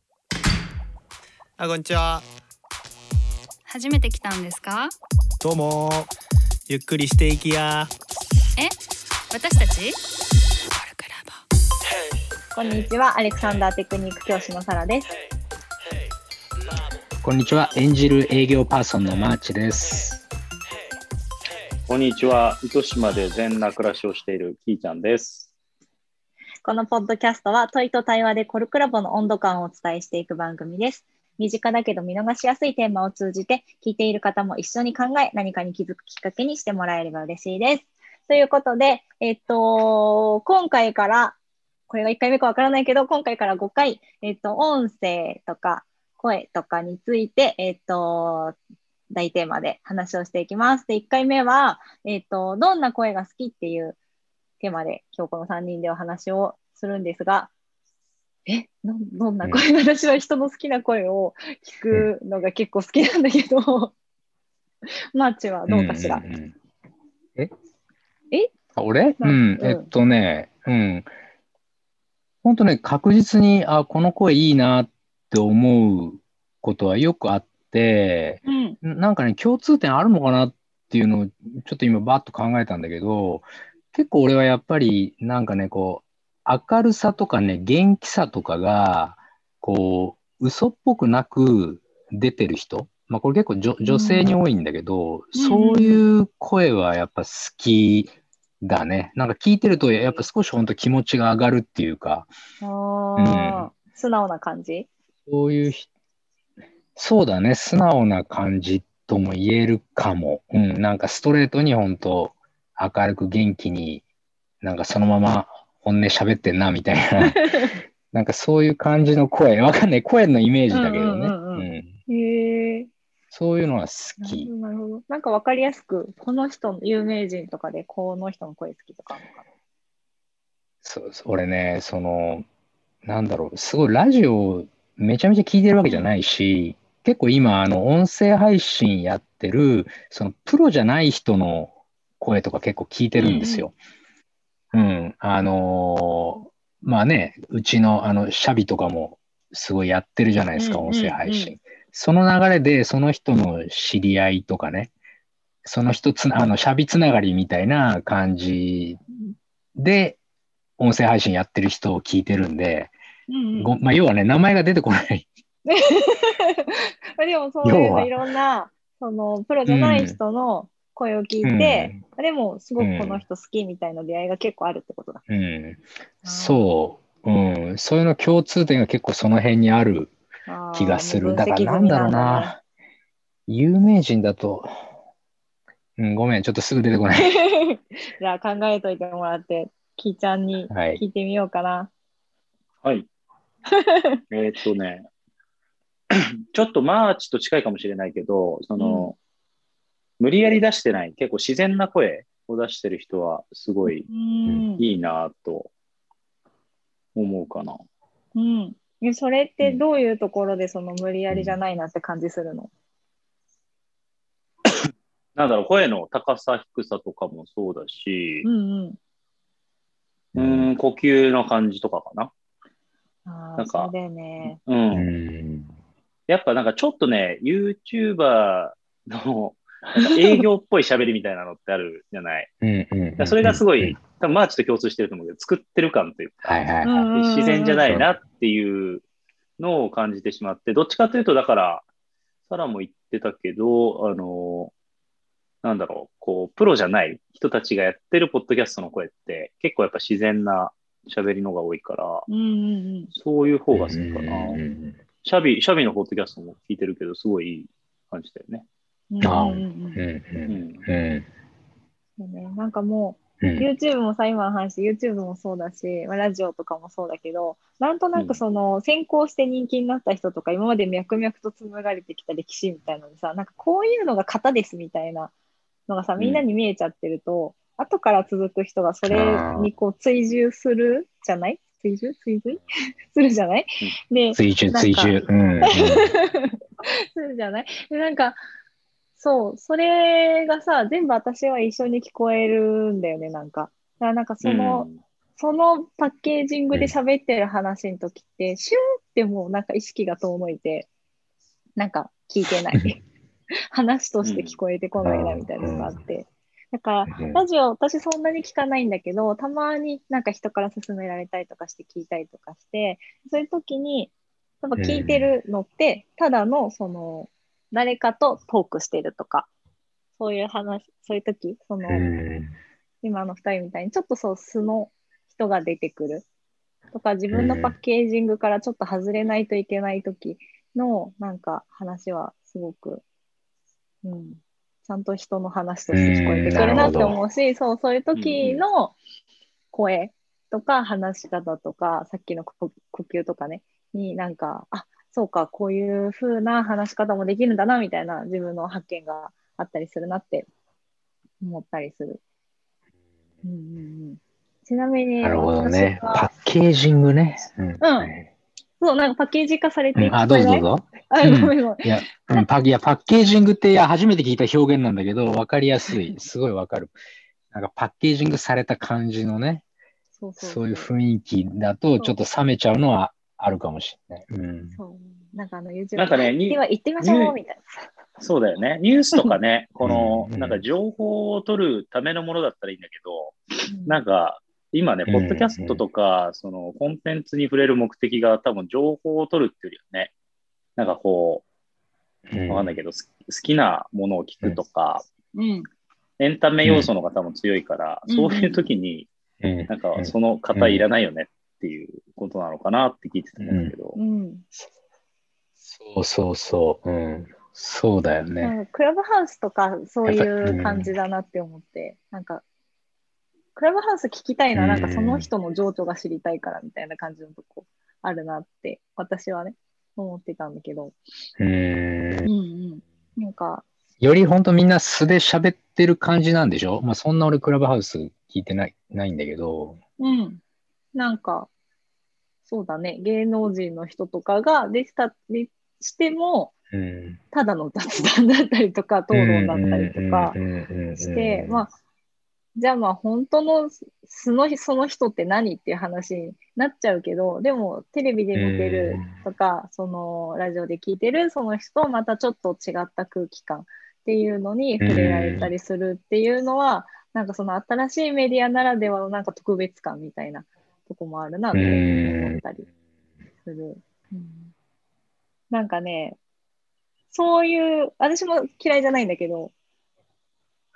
あこんにちは初めて来たんですか？どうもゆっくりしていきやえ？私たち？こんにちは、アレクサンダーテクニック教師のサラです。こんにちは。演じる営業パーソンのマーチです。こんにちは。糸島で全な暮らしをしているキーちゃんです。このポッドキャストは問いと対話でコルクラボの温度感をお伝えしていく番組です。身近だけど見逃しやすいテーマを通じて聞いている方も一緒に考え何かに気づくきっかけにしてもらえれば嬉しいです。ということで、えっと、今回から、これが1回目かわからないけど、今回から5回、えっと、音声とか声とかについて、えっと、大テーマで話をしていきます。で、1回目は、えっと、どんな声が好きっていうテーマで今日この3人でお話をするんですが、え、どどんな声、私は人の好きな声を聞くのが結構好きなんだけど、マーチはどうかしら？んんうんえ？え？あ俺？なうん、うん。えっとね、うん。本当ね、確実に、あ、この声いいなって思うことはよくあって、うん。なんかね、共通点あるのかなっていうのを、ちょっと今バッと考えたんだけど、結構俺はやっぱり、なんかね、こう、明るさとかね、元気さとかが、こう、嘘っぽくなく出てる人、まあこれ結構女女性に多いんだけど、そういう声はやっぱ好きだね。なんか聞いてると、やっぱ少し本当気持ちが上がるっていうか、あー。素直な感じ？そういうひ、そうだね、素直な感じとも言えるかも。うん、なんかストレートに本当明るく元気に、なんかそのまま本音喋ってんな、みたいな。なんかそういう感じの声、わかんない。声のイメージだけどね。うんうんうんうんうんへえ。そういうのは好きなるほど。なんかわかりやすく、この人、有名人とかで、この人の声好きとかあるのかそうそう俺ね、その、なんだろう、すごいラジオめちゃめちゃ聞いてるわけじゃないし、結構今、あの、音声配信やってる、その、プロじゃない人の声とか結構聞いてるんですよ。うん、あのーまあね、うちの、あの、シャビとかもすごいやってるじゃないですか、うんうん音声配信。その流れで、その人の知り合いとかね、その人つな、あの、シャビつながりみたいな感じで、音声配信やってる人を聞いてるんで、な。うんうんごまあ、要はね、名前が出てこない。まあでもそういういろんな、そのプロじゃない人の声を聞いて、でもすごくこの人好きみたいな出会いが結構あるってことだ。うん。うん。そう。うん。そういうの共通点が結構その辺にある気がする。だからなんだろうな。有名人だと、うん、ごめん、ちょっとすぐ出てこない。じゃあ考えといてもらって、キーちゃんにはい聞いてみようかな。はい。えーっとね、ちょっとマーチと近いかもしれないけど、その、無理やり出してない、結構自然な声を出してる人はすごいうん。いいなと思うかな。うん。えそれってどういうところでその無理やりじゃないなって感じするの、なんだろう、声の高さ、低さとかもそうだしう、んうん。うーん、呼吸の感じとかかな。ああ、なんかそうだよね。う。うんん。やっぱなんかちょっとね、YouTuber の営業っぽい喋りみたいなのってあるじゃない？うんうんだからそれがすごいうん、多分マーチと共通してると思うけど、作ってる感というか、はいはいはい。うん自然じゃないなっていうのを感じてしまって、どっちかというと、だから、サラも言ってたけど、あの、なんだろう、こう、プロじゃない人たちがやってるポッドキャストの声って、結構やっぱ自然な喋りのが多いから、うんうんそういう方が好きかな。シャビ、シャビのポッドキャストも聞いてるけど、すごいいい感じだよね。うん。あうんうん。うんうんうんうん。うん。そうね、なんかもう、うん。YouTube もさ、今の話、YouTube もそうだし、まあ、ラジオとかもそうだけど、なんとなくその、先行して人気になった人とか、今まで脈々と紡がれてきた歴史みたいなのでさ、なんかこういうのが型ですみたいなのがさ、みんなに見えちゃってると、後から続く人がそれにこう追従するじゃない？追従？追随？するじゃない、で、追従、なんか追従。うんうん。するじゃない？でなんか、そう、それがさ、全部私は一緒に聞こえるんだよね、なんか。だからなんかその、そのパッケージングで喋ってる話の時って、シュンってもうなんか意識が遠のいて、なんか聞いてない。話として聞こえてこないなみたいなのがあって。だから、うんラジオ私そんなに聞かないんだけど、たまになんか人から勧められたりとかして聞いたりとかして、そういう時に、やっぱ聞いてるのって、ただのその、誰かとトークしてるとか、そういう話、そういう時、その、うん。今の二人みたいにちょっとそう素の人が出てくる。とか自分のパッケージングからちょっと外れないといけない時のなんか話はすごく、うん、ちゃんと人の話として聞こえてくるなって思うし、そう、そういう時の声とか話し方とか、さっきの呼呼吸とかね、になんか、あ、そうか、こういう風な話し方もできるんだなみたいな自分の発見があったりするなって思ったりする。うんうんうん、ちなみに、なるほどね。パッケージングね。うん。そう、なんかパッケージ化されてうんあ、どうぞどうぞ。あ、うんごめんごめん。いや、うんパいやパッケージングって初めて聞いた表現なんだけど、わかりやすい。すごいわかる。なんかパッケージングされた感じのね、そうそうそういう雰囲気だと、ちょっと冷めちゃうのはあるかもしれない。うん。そうなんかあの YouTube なんかねにでは行ってみましょうみたいな。そうだよね。ニュースとかね、このう、んなんか情報を取るためのものだったらいいんだけど、うんなんか、今ね、うんポッドキャストとか、そのコンテンツに触れる目的が多分情報を取るっていうよりはね、なんかこう、わかんないけど、す好きなものを聞くとか、うん。エンタメ要素の方も強いから、うんそういう時に、うんなんかその方いらないよねっていうことなのかなって聞いてたんだけど、うん。そうそうそう。うん。そうだよね。クラブハウスとかそういう感じだなって思って、なんか、クラブハウス聞きたいのは、なんかその人の情緒が知りたいからみたいな感じのとこあるなって、私はね、思ってたんだけど。うんう。んうん。なんか、より本当みんな素で喋ってる感じなんでしょまあそんな俺クラブハウス聞いてないないんだけど。うん。なんか、そうだね、芸能人の人とかがでしたりしても、うん。ただの雑談だったりとか、討論だったりとかししてまあ、じゃあまあ本当のそのその人って何っていう話になっちゃうけど、でもテレビで見てるとか、そのラジオで聞いてるその人とまたちょっと違った空気感っていうのに触れられたりするっていうのは、なんかその新しいメディアならではのなんか特別感みたいなとこもあるなって思ったりする。うんなんかね、そういう、私も嫌いじゃないんだけど、